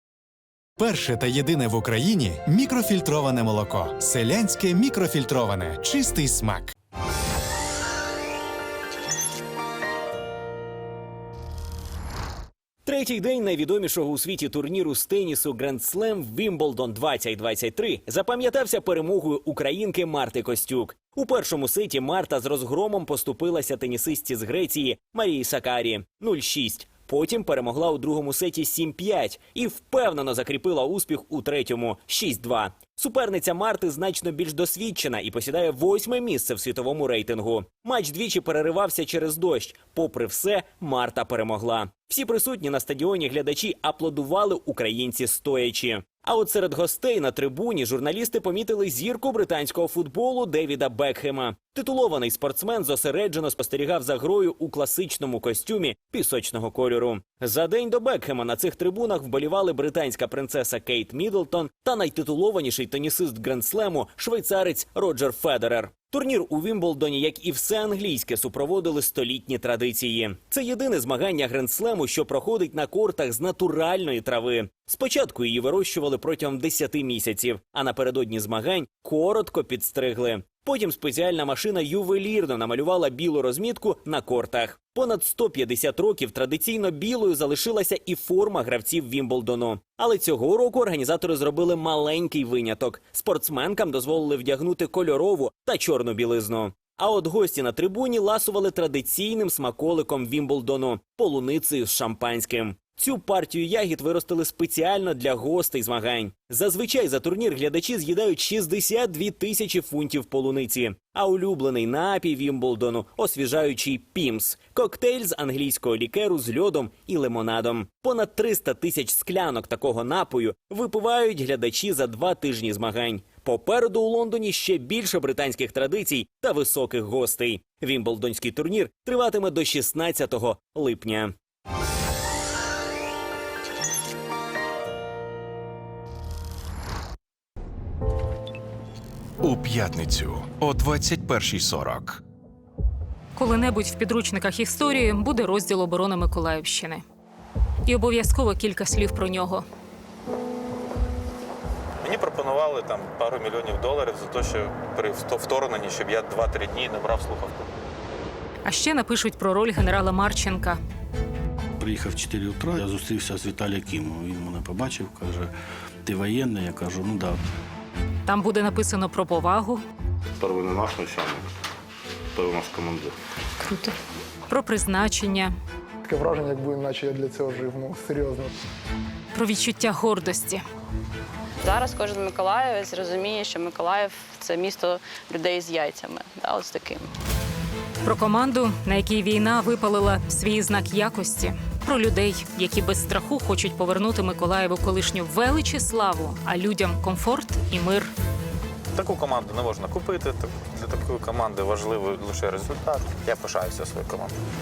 Перше та єдине в Україні мікрофільтроване молоко. Селянське мікрофільтроване. Чистий смак. Третій день найвідомішого у світі турніру з тенісу Grand Slam Wimbledon 2023 запам'ятався перемогою українки Марти Костюк. У першому сеті Марта з розгромом поступилася тенісистці з Греції Марії Сакарі 0-6. Потім перемогла у другому сеті 7-5 і впевнено закріпила успіх у третьому 6-2. Суперниця Марти значно більш досвідчена і посідає восьме місце в світовому рейтингу. Матч двічі переривався через дощ. Попри все, Марта перемогла. Всі присутні на стадіоні глядачі аплодували українці стоячи. А от серед гостей на трибуні журналісти помітили зірку британського футболу Девіда Бекхема. Титулований спортсмен зосереджено спостерігав за грою у класичному костюмі пісочного кольору. За день до Бекхема на цих трибунах вболівали британська принцеса Кейт Міддлтон та найтитулованіший тенісист Грандслему швейцарець Роджер Федерер. Турнір у Вімблдоні, як і все англійське, супроводили столітні традиції. Це єдине змагання грендслему, що проходить на кортах з натуральної трави. Спочатку її вирощували протягом 10 місяців, а напередодні змагань коротко підстригли. Потім спеціальна машина ювелірно намалювала білу розмітку на кортах. Понад 150 років традиційно білою залишилася і форма гравців Вімблдону. Але цього року організатори зробили маленький виняток. Спортсменкам дозволили вдягнути кольорову та чорну білизну. А от гості на трибуні ласували традиційним смаколиком Вімблдону полуницею з шампанським. Цю партію ягід виростили спеціально для гостей змагань. Зазвичай за турнір глядачі з'їдають 62 тисячі фунтів полуниці. А улюблений напій Вімблдону освіжаючий пімс коктейль з англійського лікеру з льодом і лимонадом. Понад 300 тисяч склянок такого напою випивають глядачі за два тижні змагань. Попереду у Лондоні ще більше британських традицій та високих гостей. Вімблдонський турнір триватиме до 16 липня. У п'ятницю о 21.40. Коли-небудь в підручниках історії буде розділ оборони Миколаївщини. І обов'язково кілька слів про нього. Мені пропонували там пару мільйонів доларів за те, що при вторгненні, щоб я 2-3 дні не брав слухавку. А ще напишуть про роль генерала Марченка. Приїхав в 4 утра, я зустрівся з Віталієм Кімом. Він мене побачив, каже: ти воєнний? Я кажу, ну да. Там буде написано про повагу, Перший не наш начальник, той наш командир. про призначення, Таке враження, якби наче я для цього жив. Ну серйозно. про відчуття гордості. Зараз кожен миколаївець розуміє, що Миколаїв це місто людей з яйцями. Да, ось таким. Про команду, на якій війна випалила свій знак якості, про людей, які без страху хочуть повернути Миколаєву колишню велич і славу, а людям комфорт і мир. Таку команду не можна купити. так- Для такої команди важливий лише результат. Я пишаюся своєю командою.